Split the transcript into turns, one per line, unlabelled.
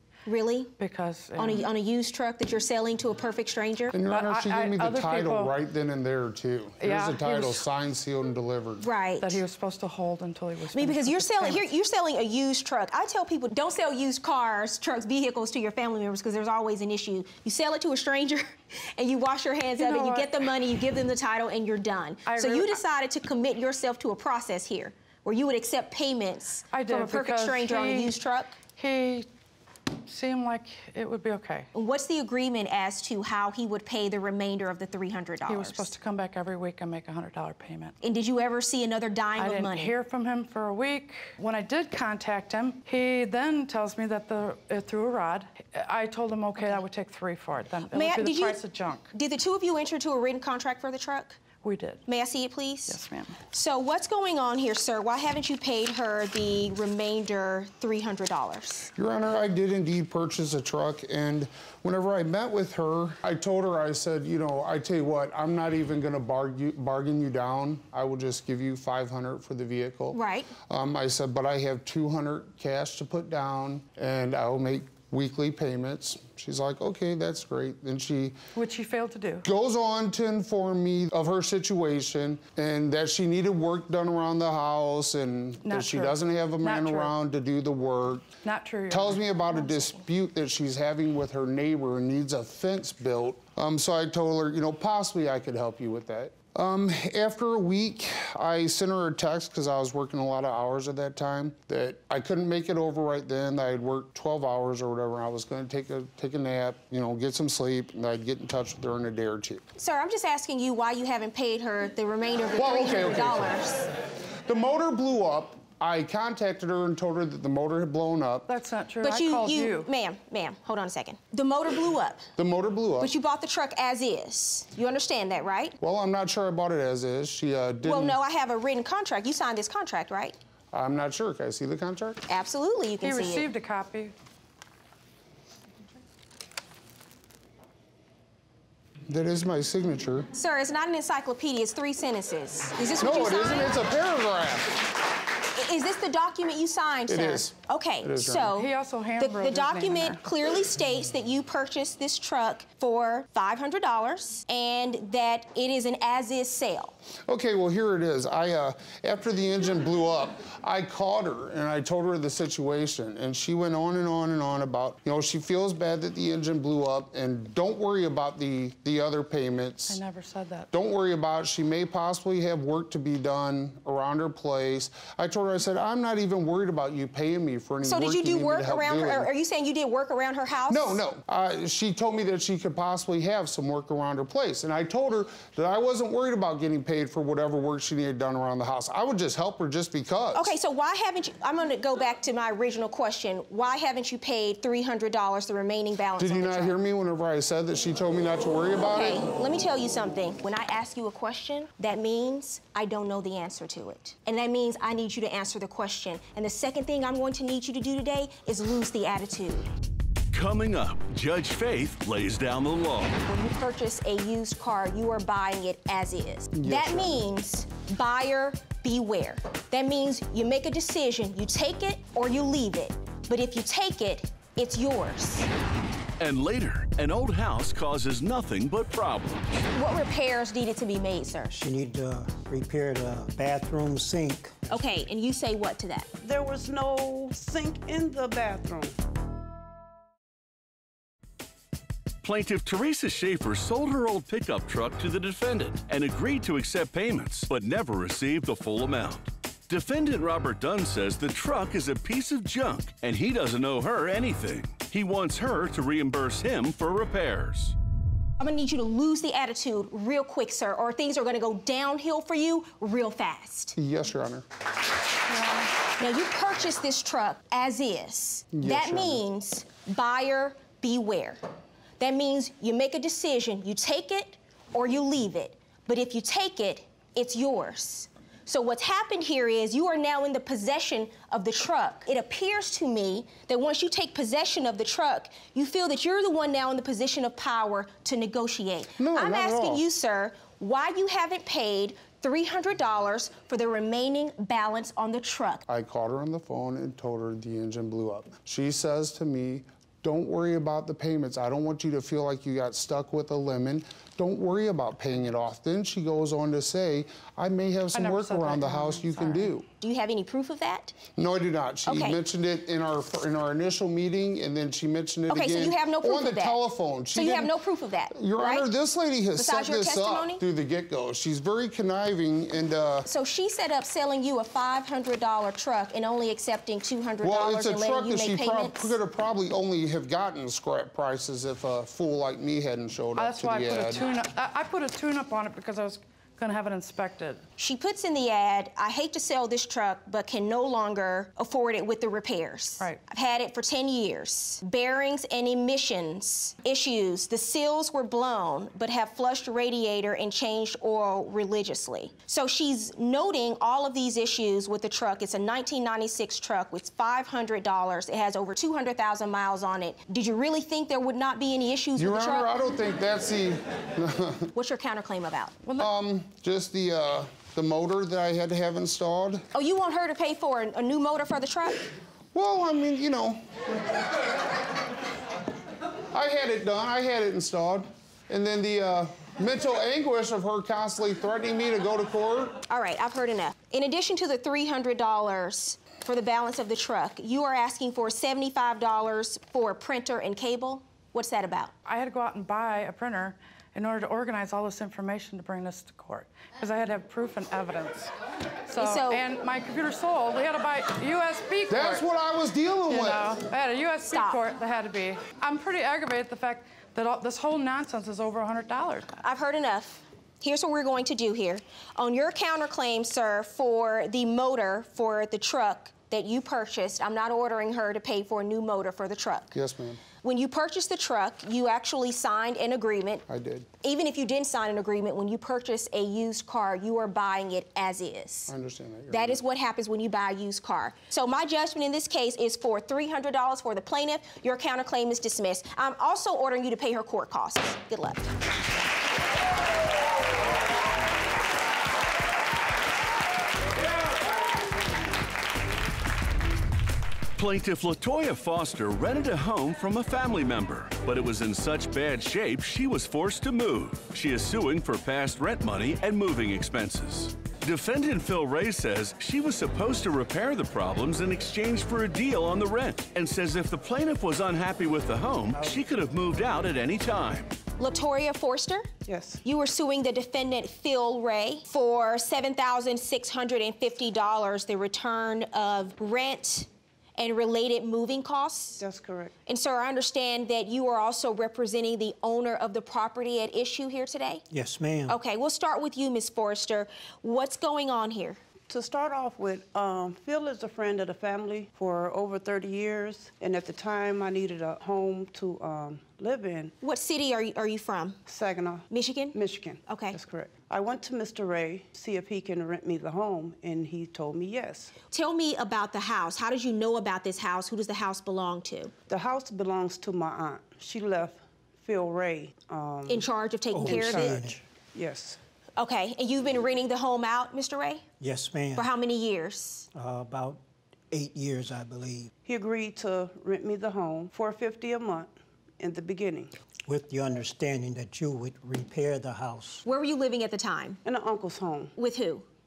Really?
because
On a,
um,
on a used truck that you're selling to a perfect stranger?
And Your Honor, she
I-
gave me
I-
the title
people-
right then and there, too. Here's
Yeah,
the
he
title,
was-
signed, sealed, and delivered.
Right.
that he was supposed to hold until he was.
I mean, because
finished
you're selling here,
payments.
you're selling a used truck. I tell people don't sell used cars, trucks, vehicles to your family members because there's always an issue. You sell it to a stranger, and you wash your hands
You
of it. You
what?
get the money, you give them the title, and you're done.
I
so
really-
you decided to commit yourself to a process here where you would accept payments
I did
from a perfect
because
stranger on a used truck.
He seemed like it would be okay.
What's the agreement as to how he would pay the remainder of the $300?
He was supposed to come back every week and make a hundred dollar payment.
And did you ever see another dime
I
of
didn't hear from him for a week. When I did contact him, he then tells me that the uh, it threw a rod. I told him, okay, that would take three for it. Then it would
I-
be the
did you-
price of junk.
Did the two of you enter into a written contract for the truck?
We did.
May I see it, please?
Yes, ma'am.
So what's going on here, sir? Why haven't you paid her the remainder $300?
Your Honor, I did indeed purchase a truck, and whenever I met with her, I told her, I said, you know, I tell you what, I'm not even gonna bargain, bargain you down. I will just give you 500 for the vehicle.
Right.
Um, I said, but I have 200 cash to put down, and I will make weekly payments. She's like, okay, that's great. Then she
Which he failed to do.
goes on to inform me of her situation and that she needed work done around the house and
Not
that she doesn't have a man
true.
around to do the work.
Not true,
Tells me about a dispute that she's having with her neighbor and needs a fence built. Um, so I told her, you know, possibly I could help you with that. Um, after a week, I sent her a text because I was working a lot of hours at that time that I couldn't make it over right then. I had worked 12 hours or whatever. I was going to take a take a nap, you know, get some sleep, and I'd get in touch with her in a day or two.
Sir, I'm just asking you why you haven't paid her the remainder of the
Well,
$300.
okay, okay, The motor blew up. I contacted her and told her that the motor had blown up.
That's not true.
But
I
you,
called
you,
you.
ma'am, ma'am, hold on a second. The motor blew up,
The motor blew up.
but you bought the truck as is. You understand that, right?
well, I'm not sure I bought it as is. She uh, didn't.
Well, no, I have a written contract. You signed this contract, right?
I'm not sure. Can I see the contract?
Absolutely, you can
He
see it.
He received a copy.
That is my signature.
Sir, it's not an encyclopedia. It's three sentences. Is this what you
No,
you
it isn't. It's a paragraph.
Is this the document you signed,
It
sir?
is.
Okay,
It is,
so
Honor.
He also
the, the
his name in
document clearly states that you purchased this truck for $500 and that it is an as-is sale.
Okay, well here it is. I uh, after the engine blew up, I called her and I told her the situation, and she went on and on and on about you know she feels bad that the engine blew up, and don't worry about the the other payments.
I never said that.
Don't worry about it. She may possibly have work to be done around her place. I told her, I said, I'm not even worried about you paying me for any
So
work
did you do work around her?
doing.
Are you saying you did work around her house?
No, no. Uh, she told me that she could possibly have some work around her place. And I told her that I wasn't worried about getting paid for whatever work she needed done around the house. I would just help her just because.
Okay, so why haven't you? I'm going to go back to my original question. Why haven't you paid $300, the remaining balance?
Did you not hear me whenever I said that she told me not to worry about
Okay,
it?
let me tell you something. When I ask you a question, that means I don't know the answer to it. And that means I need you to answer the question. And the second thing I'm going to need you to do today is lose the attitude.
Coming up, Judge Faith lays down the law.
When you purchase a used car, you are buying it as is. that
Your Honor.
means buyer beware. That means you make a decision, you take it or you leave it. But if you take it, it's yours.
And later, an old house causes nothing but problems.
What repairs needed to be made, sir?
She needed to uh, repair the bathroom sink.
Okay, and you say what to that?
There was no sink in the bathroom.
Plaintiff Teresa Schaefer sold her old pickup truck to the defendant and agreed to accept payments, but never received the full amount. Defendant Robert Dunn says the truck is a piece of junk and he doesn't owe her anything. He wants her to reimburse him for repairs.
I'm gonna need you to lose the attitude real quick, sir, or things are gonna go downhill for you real fast.
Yes, Your Honor.
Now, you purchased this truck as is.
Yes,
that
Your Honor.
means buyer beware. That means you make a decision, you take it or you leave it. But if you take it, it's yours. So what's happened here is you are now in the possession of the truck. It appears to me that once you take possession of the truck, you feel that you're the one now in the position of power to negotiate.
No,
I'm
not at
asking you, sir, why you haven't paid $300 for the remaining balance on the truck.
I called her on the phone and told her the engine blew up. She says to me, don't worry about the payments. I don't want you to feel like you got stuck with a lemon. Don't worry about paying it off. Then she goes on to say, I may have some work around the house you can do.
Do you have any proof of that?
No, I do not. She
Okay.
mentioned it in our in our initial meeting, and then she mentioned it
Okay, so
again
you have no proof
on the
of that.
telephone. She
So you have no proof of that,
Your
right?
Honor, this lady has
Besides
set this
testimony?
up through the get-go. She's very conniving, and uh,
So she set up selling you a $500 truck and only accepting $200
well, it's a
and
truck that she prob- could have probably only have gotten scrap prices if a fool like me hadn't showed up
That's
to
why I
the
put a
ad.
I I put a tune-up on it because I was going to have it inspected.
She puts in the ad, I hate to sell this truck, but can no longer afford it with the repairs.
Right.
I've had it for 10 years. Bearings and emissions issues. The seals were blown, but have flushed radiator and changed oil religiously. So she's noting all of these issues with the truck. It's a 1996 truck with $500. It has over 200,000 miles on it. Did you really think there would not be any issues
Your
with the
Honor, I don't think that's the
What's your counterclaim about?
um just the uh, the motor that I had to have installed.
Oh, you want her to pay for a, a new motor for the truck?
Well, I mean, you know, I had it done. I had it installed, and then the uh, mental anguish of her constantly threatening me to go to court.
All right, I've heard enough. In addition to the $300 for the balance of the truck, you are asking for $75 for a printer and cable? What's that about?
I had to go out and buy a printer in order to organize all this information to bring this to court because I had to have proof and evidence. So,
So-
and my computer sold. We had to buy USB cord.
That's what I was dealing
You
with.
know, I had a USB
Stop.
cord that had to be. I'm pretty aggravated at the fact that all, this whole nonsense is over $100.
I've heard enough. Here's what we're going to do here. On your counterclaim, sir, for the motor for the truck that you purchased, I'm not ordering her to pay for a new motor for the truck.
Yes, ma'am.
When you purchased the truck, you actually signed an agreement.
I did.
Even if you didn't sign an agreement, when you purchase a used car, you are buying it as is.
I understand that.
That
Honor.
is what happens when you buy a used car. So my judgment in this case is for $300 for the plaintiff. Your counterclaim is dismissed. I'm also ordering you to pay her court costs. Good luck.
Plaintiff Latoya Foster rented a home from a family member, but it was in such bad shape she was forced to move. She is suing for past rent money and moving expenses. Defendant Phil Ray says she was supposed to repair the problems in exchange for a deal on the rent and says if the plaintiff was unhappy with the home, she could have moved out at any time.
Latoria Forster?
Yes.
You were suing the defendant Phil Ray for $7,650, the return of rent and related moving costs.
That's correct.
And sir, I understand that you are also representing the owner of the property at issue here today?
Yes, ma'am.
Okay, we'll start with you, Ms. Forrester. What's going on here?
To start off with, um, Phil is a friend of the family for over 30 years, and at the time I needed a home to um, live in,
What city are you, are you from?
Saginaw,
Michigan?
Michigan.
Okay.
That's correct. I went to Mr. Ray, see if he can rent me the home, and he told me yes.
Tell me about the house. How did you know about this house? Who does the house belong to?
The house belongs to my aunt. She left Phil Ray um,
In charge of taking
Oh,
care of it?
Yes.
Okay, and you've been renting the home out, Mr. Ray?
Yes, ma'am.
For how many years?
Uh, about eight years, I believe,
He agreed to rent me the home for 50 a month in the beginning.
with the understanding that you would repair the house.
Where were you living at the time?
In an uncle's home,
With who?